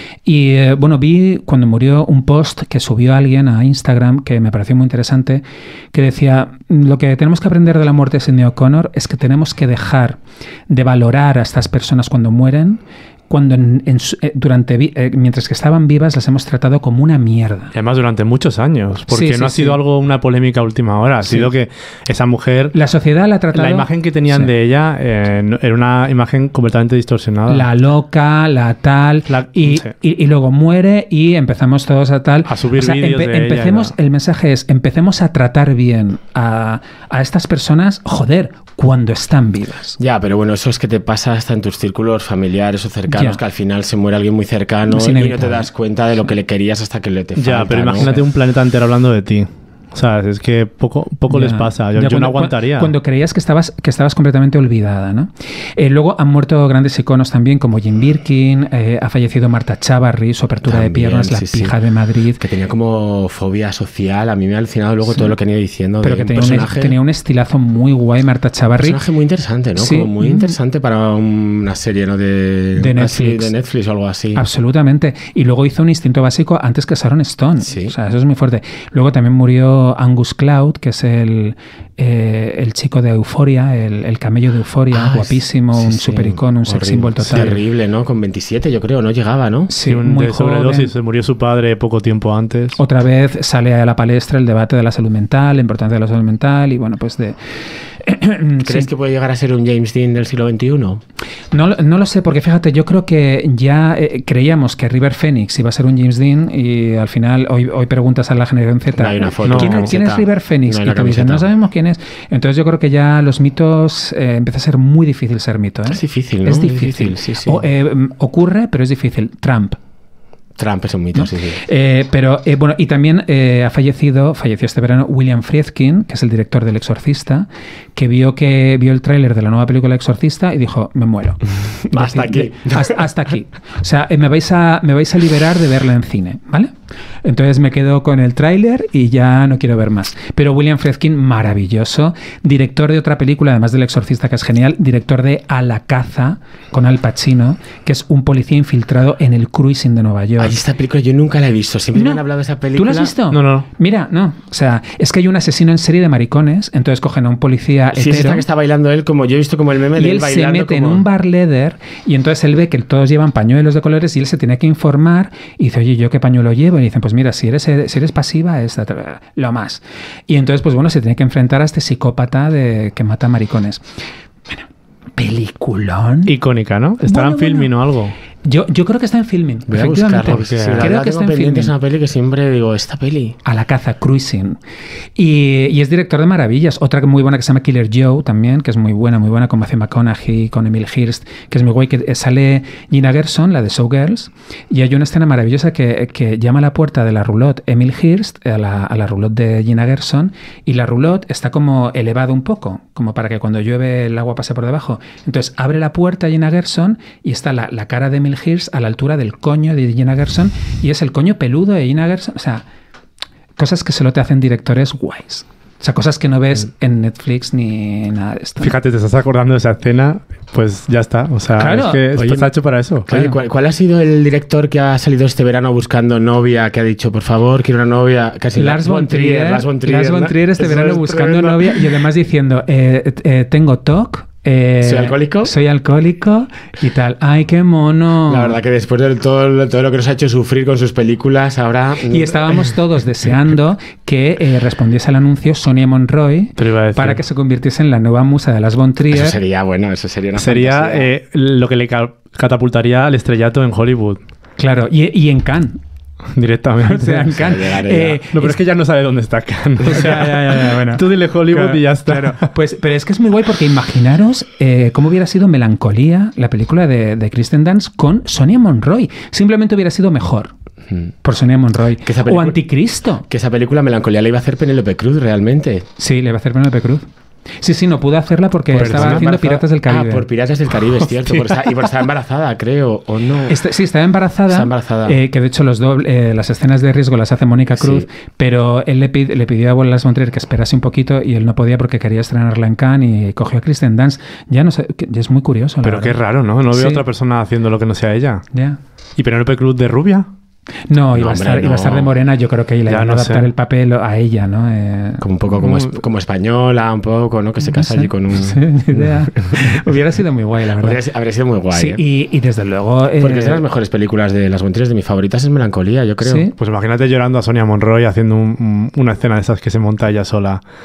Y eh, bueno, vi cuando murió un post que subió alguien a Instagram que me pareció muy interesante, que decía, lo que tenemos que aprender de la muerte de Sidney O'Connor es que tenemos que dejar de valorar a estas personas cuando mueren. Cuando en- en eh, durante eh, mientras que estaban vivas las hemos tratado como una mierda. Y además durante muchos años, porque Sí, no sí, ha sido sí. algo una polémica a última hora, ha Sí. sido que esa mujer, La sociedad la ha tratado. la imagen que tenían Sí. de ella eh, no- era una imagen completamente distorsionada. la loca, la tal, La- y, sí. y- y luego muere y empezamos todos a tal. A subir vídeos de ella, empecemos, ¿no? el mensaje es, empecemos a tratar bien a, a estas personas, joder, cuando están vivas. Ya, pero bueno, eso es que te pasa hasta en tus círculos familiares o cercanos, Ya. que al final se muere alguien muy cercano y no te das cuenta de lo que le querías hasta que le te ya, falta, pero ¿no? imagínate un planeta entero hablando de ti. ¿Sabes? Es que poco, poco les Ya. pasa. Yo, yo cuando- no aguantaría. Cuando creías que estabas, que estabas completamente olvidada, ¿no? Eh, luego han muerto grandes iconos también, como Jim Birkin, eh, ha fallecido Marta Chavarri, su apertura de También, piernas, la sí, sí. pija de Madrid. Que tenía como fobia social. A mí me ha alucinado luego todo lo que han ido diciendo. Pero de que un tenía un, personaje, tenía un estilazo muy guay, Marta un Chavarri. personaje muy interesante, ¿no? Sí. Como muy interesante para una serie, ¿no? De, De Netflix. de Netflix o algo así. Absolutamente. Y luego hizo un instinto básico antes que Sharon Stone. Sí. O sea, eso es muy fuerte. Luego también murió Angus Cloud, que es el, eh, el chico de Euforia, el, el camello de Euforia, Ah, guapísimo, sí, un sí. super icono, un sex symbol total. Terrible, ¿no? Con 27, yo creo, no llegaba, ¿no? Sí, Sí, un- muy de joven. sobredosis, se murió su padre poco tiempo antes. Otra vez sale a la palestra el debate de la salud mental, la importancia de la salud mental y bueno, pues de... ¿Crees Sí. que puede llegar a ser un James Dean del siglo XXI? No, lo- no lo sé, porque fíjate, yo creo que ya eh, creíamos que River Phoenix iba a ser un James Dean y al final hoy, hoy preguntas a la generación Z. No hay una foto. ¿Quién, es. River Phoenix? No y te dicen, no sabemos quién es. Entonces yo creo que ya los mitos eh, empieza a ser muy difícil ser mito. ¿eh? Es difícil, ¿no? Es difícil. difícil, sí, sí. O, ocurre, pero es difícil. Trump. Trump es un mito, sí, sí. Eh, pero eh, bueno, y también eh, ha fallecido, falleció este verano William Friedkin, que es el director del Exorcista, que vio que vio el tráiler de la nueva película Exorcista y dijo, me muero. Hasta aquí. hasta, hasta aquí. O sea, eh, me vais a me vais a liberar de verla en cine, ¿vale? Entonces me quedo con el tráiler y ya no quiero ver más. Pero William Friedkin, maravilloso, director de otra película, además del Exorcista, que es genial, director de A la caza con Al Pacino, que es un policía infiltrado en el cruising de Nueva York. Ay, esta película yo nunca la he visto. Siempre me No. han hablado de esa película. ¿Tú lo has visto? No, no. Mira, no. O sea, es que hay un asesino en serie de maricones, entonces cogen a un policía Sí, es hetero esta que está bailando él, como yo he visto como el meme de y él él se bailando mete en un bar leather y entonces él ve que todos llevan pañuelos de colores y él se tiene que informar y dice, oye, ¿yo qué pañuelo llevo? y dicen, pues mira, si eres, si eres pasiva, es lo más. Y entonces, pues bueno, se tiene que enfrentar a este psicópata de, que mata maricones. Bueno, peliculón. Icónica, ¿no? Estarán Bueno, filming o algo. Yo, yo creo que está en filming. Voy a efectivamente. buscarlo, si la creo que está en filming. Es una peli que siempre digo, esta peli. a la caza, Cruising. Y, y es director de maravillas. Otra muy buena que se llama Killer Joe también, que es muy buena, muy buena, con Matthew McConaughey, con Emil Hirst, que es muy guay, que eh, sale Gina Gerson, la de Showgirls, y hay una escena maravillosa que, que llama a la puerta de la roulotte Emil Hirst, a la, a la roulotte de Gina Gerson, y la roulotte está como elevada un poco, como para que cuando llueve el agua pase por debajo. Entonces abre la puerta Gina Gerson y está la, la cara de Emil Hirst a la altura del coño de Gina Gerson, y es el coño peludo de Gina Gerson. O sea, cosas que solo te hacen directores guays. O sea, cosas que no ves en Netflix ni nada de esto. Fíjate, te estás acordando de esa escena, pues ya está. O sea, Claro. es que Oye, está hecho para eso. Claro. Oye, ¿cuál, cuál ha sido el director que ha salido este verano buscando novia, que ha dicho, por favor, quiero una novia? Casi Lars von Trier, Lars von Trier, Lars von ¿no? Trier este Eso verano es buscando tremendo. novia y además diciendo, eh, eh, tengo TOC. Eh, ¿Soy alcohólico? Soy alcohólico y tal. ¡Ay, qué mono! La verdad que después de todo, lo- todo lo que nos ha hecho sufrir con sus películas, ahora... Y estábamos todos deseando que eh, respondiese al anuncio Sonia Monroy para que se convirtiese en la nueva musa de Lars von Trier. Eso sería bueno, eso sería una Sería eh, lo que le ca- catapultaría al estrellato en Hollywood Claro, y, y en Cannes. directamente. O sea, llegaré Eh, no, pero es que ya no sabe dónde está Khan. O sea, Ya, ya, ya, bueno. tú dile Hollywood Claro, y ya está. claro. Pues, pero es que es muy guay porque imaginaros eh, cómo hubiera sido Melancolía, la película de, de Kristen Dance, con Sonia Monroy. Simplemente hubiera sido mejor por Sonia Monroy. Que esa O Anticristo. Que esa película Melancolía la iba a hacer Penélope Cruz, realmente. Sí, le va a hacer Penélope Cruz. Sí, sí, no pudo hacerla porque Por estaba haciendo embarazada. Piratas del Caribe. Ah, por Piratas del Caribe, es cierto. por estar- y por estar embarazada, creo, o no. Este- sí, estaba embarazada. Está embarazada. eh, que de hecho los doble- eh, las escenas de riesgo las hace Mónica Cruz, Sí. pero él le, pid- le pidió a Lars von Trier que esperase un poquito y él no podía porque quería estrenarla en Cannes y cogió a Kristen Dance. Ya no sé, ya es muy curioso. la Pero qué raro, ¿no? No veo Sí. otra persona haciendo lo que no sea ella. Ya. ¿Y Penélope Cruz de rubia? No, No, iba, a estar, iba a estar no. de morena, yo creo que le Ya iban a adaptar sé. el papel a ella, ¿no? Eh, Como un poco como, es- como española, un poco, ¿no? Que se no casa sé, allí con un... no sé, ni idea. Hubiera sido muy guay, la verdad. Habría, habría sido muy guay, Sí, ¿eh? y, y desde luego... eh, Porque es de las mejores películas de las Montriers, de mis favoritas es Melancolía, yo creo. Sí. Pues imagínate llorando a Sonia Monroy haciendo un- un- una escena de esas que se monta ella sola